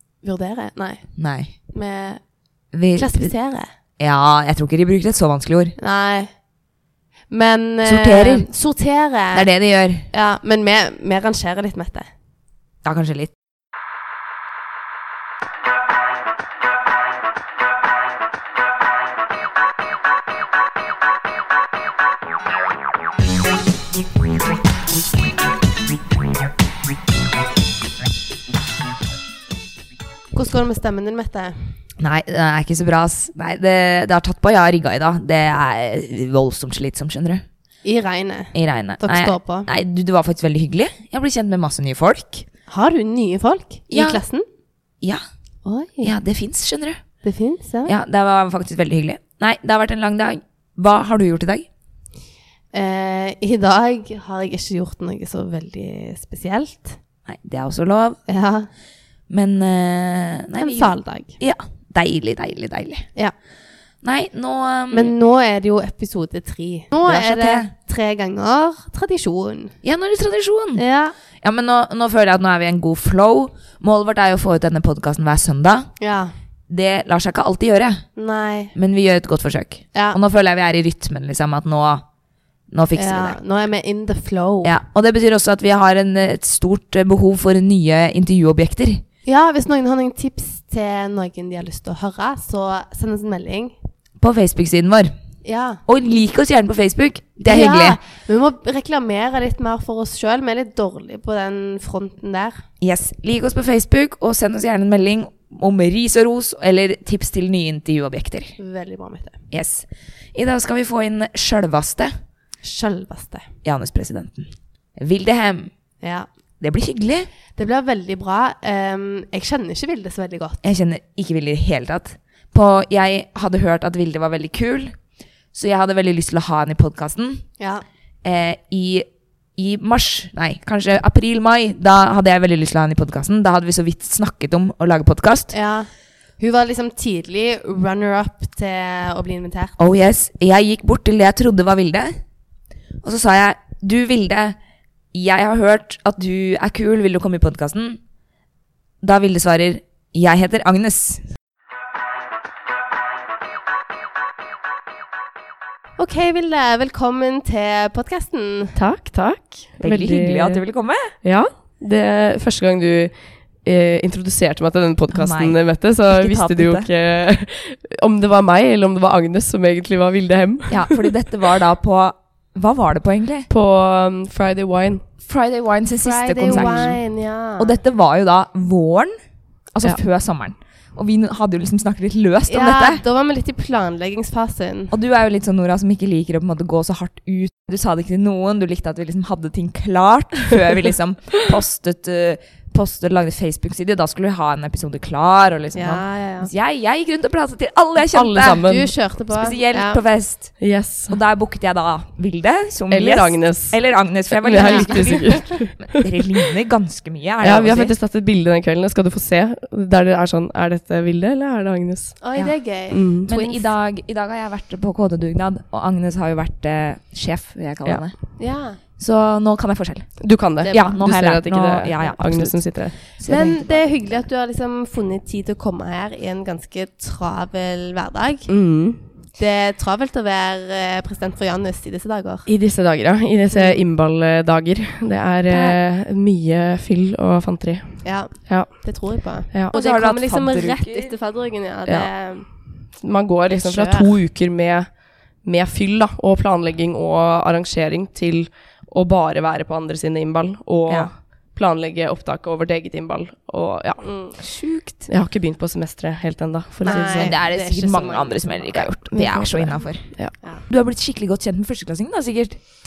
Vurdere? Nei. Nei. Vi Vi, klassifisere? ja, jeg tror ikke de bruker et så vanskelig ord. Nei. Men eh, Sorterer. Sortere. Det er det de gjør. Ja, men vi, vi rangerer litt, Mette. Ja, kanskje litt. Hvordan går det med stemmen din, Mette? Nei, det er ikke så bra, ass. Nei, det, det har tatt på. Jeg har rigga i dag. Det er voldsomt slitsomt, skjønner du. I regnet. I regnet. Dere Nei, står på. Nei, du, det var faktisk veldig hyggelig. Jeg ble kjent med masse nye folk. Har du nye folk i Ja. klassen? Ja, Oi. ja det fins, skjønner du. Det fins, ja. Ja, det var faktisk veldig hyggelig. Nei, det har vært en lang dag. Hva har du gjort i dag? Eh, I dag har jeg ikke gjort noe så veldig spesielt. Nei, det er også lov, Ja, men eh, nei, En vi- saldag. Ja. Deilig, deilig, deilig. Ja. Nei, nå um, Men nå er det jo episode tre. Nå Det er så er det tre ganger tradisjon. Ja, nå er det tradisjon. Ja. Ja, men nå, nå føler jeg at nå er vi i en god flow. Målet vårt er jo å få ut denne podkasten hver søndag. ja. Det lar seg ikke alltid gjøre, Nei. men vi gjør et godt forsøk. Ja. Og nå føler jeg vi er i rytmen, liksom. At nå, nå fikser vi det. ja. Nå er vi in the flow. Ja, og det betyr også at vi har en, et stort eh, behov for nye intervjuobjekter. Ja, hvis noen har noen tips til noen de har lyst til å høre, så send oss en melding. På Facebook-siden vår. Ja. Og lik oss gjerne på Facebook. Det er hyggelig. Ja, vi må reklamere litt mer for oss sjøl. Vi er litt dårlige på den fronten der. Yes, Lik oss på Facebook, og send oss gjerne en melding om ris og ros eller tips til nye intervjuobjekter. Veldig bra, Mette. Yes. I dag skal vi få inn sjølvaste Sjølveste. Janus-presidenten. Vildehem. Ja. Det blir hyggelig. Det blir veldig bra. Ehm, jeg kjenner ikke Vilde så veldig godt. Jeg kjenner ikke Vilde i det hele tatt. På, jeg hadde hørt at Vilde var veldig kul, så jeg hadde veldig lyst til å ha henne i podkasten. Ja. eh, i, i mars, nei, kanskje april-mai, da hadde jeg veldig lyst til å ha henne i podkasten. Da hadde vi så vidt snakket om å lage podkast. ja. Hun var liksom tidlig runner-up til å bli invitert. Oh yes, jeg gikk bort til det jeg trodde var Vilde, og så sa jeg Du, Vilde, jeg har hørt at du er kul, vil du komme i podkasten? Da Vilde svarer Jeg heter Agnes. OK, Vilde. Velkommen til podkasten. Takk, takk. Veldig hyggelig at du ville komme. Ja, det er første gang du eh, introduserte meg til denne podkasten, Nei. Mette, så Ikke ta visste du jo på ikke om det var meg, eller om det var Agnes som egentlig var Vilde Hem Ja, fordi dette var da på Hva var det på, egentlig? på um, Friday Wine. Friday Wine sin siste konsert. Wine, ja. Og dette var jo da våren, altså Ja. før sommeren. Og vi hadde jo liksom snakket litt løst om ja, dette. da var vi litt i planleggingsfasen. Og du er jo litt sånn Nora som ikke liker å på en måte gå så hardt ut. Du sa det ikke til noen, du likte at vi liksom hadde ting klart før vi liksom postet, eh, postet lagde Facebook-side. Da skulle vi ha en episode klar. og liksom Ja, sånn. ja, ja. Mens jeg, jeg gikk rundt og pratet til alle jeg kjente. Alle sammen. Du kjørte på. Spesielt ja. på fest. Yes. Og der booket jeg da Vilde som Eller gjest. Agnes. Eller Agnes, for jeg var Men jeg er litt litt usikker. Dere ligner ganske mye. Er det Ja, lov vi å har si? faktisk tatt et bilde den kvelden, det skal du få se. Der det er sånn Er dette Vilde, eller er det Agnes? Oi, Ja. det er gøy. Mm. Men Twins. i dag, i dag har jeg vært på kodedugnad, og Agnes har jo vært eh, sjef, vil jeg kalle Ja. henne. Ja. Så nå kan jeg forskjell. Du kan det. Det- Ja, Du nå har ser jeg at lært. ikke Nå, det er ja, ja, absolutt. Agnes som sitter der. Så jeg Men tenkte det er hyggelig at du har liksom funnet tid til å komme her i en ganske travel hverdag. Mm. Det er travelt å være eh, president for Janus i disse dager. I disse dager, ja. I disse innballdager. Mm. Det er eh, mye fyll og fanteri. Ja, Ja. det tror jeg på. ja. Mm. Og så det har du hatt kommer liksom fadderuker. rett etter fadderuken. Ja, det, Man går liksom fra Kjør. to uker med, med fyll da, og planlegging og arrangering til å bare være på andre sine innball og Ja. planlegge opptaket og vårt eget innball. Og ja, mm. Sjukt. jeg har ikke begynt på semesteret helt ennå, for å si det Nei. Men sånn. det er det det er ikke sikkert så mange mange. andre som heller ikke har gjort. Vi Det får er så håpe det. innafor. Ja. Ja. Du har blitt skikkelig godt kjent med førsteklassingen, da, sikkert?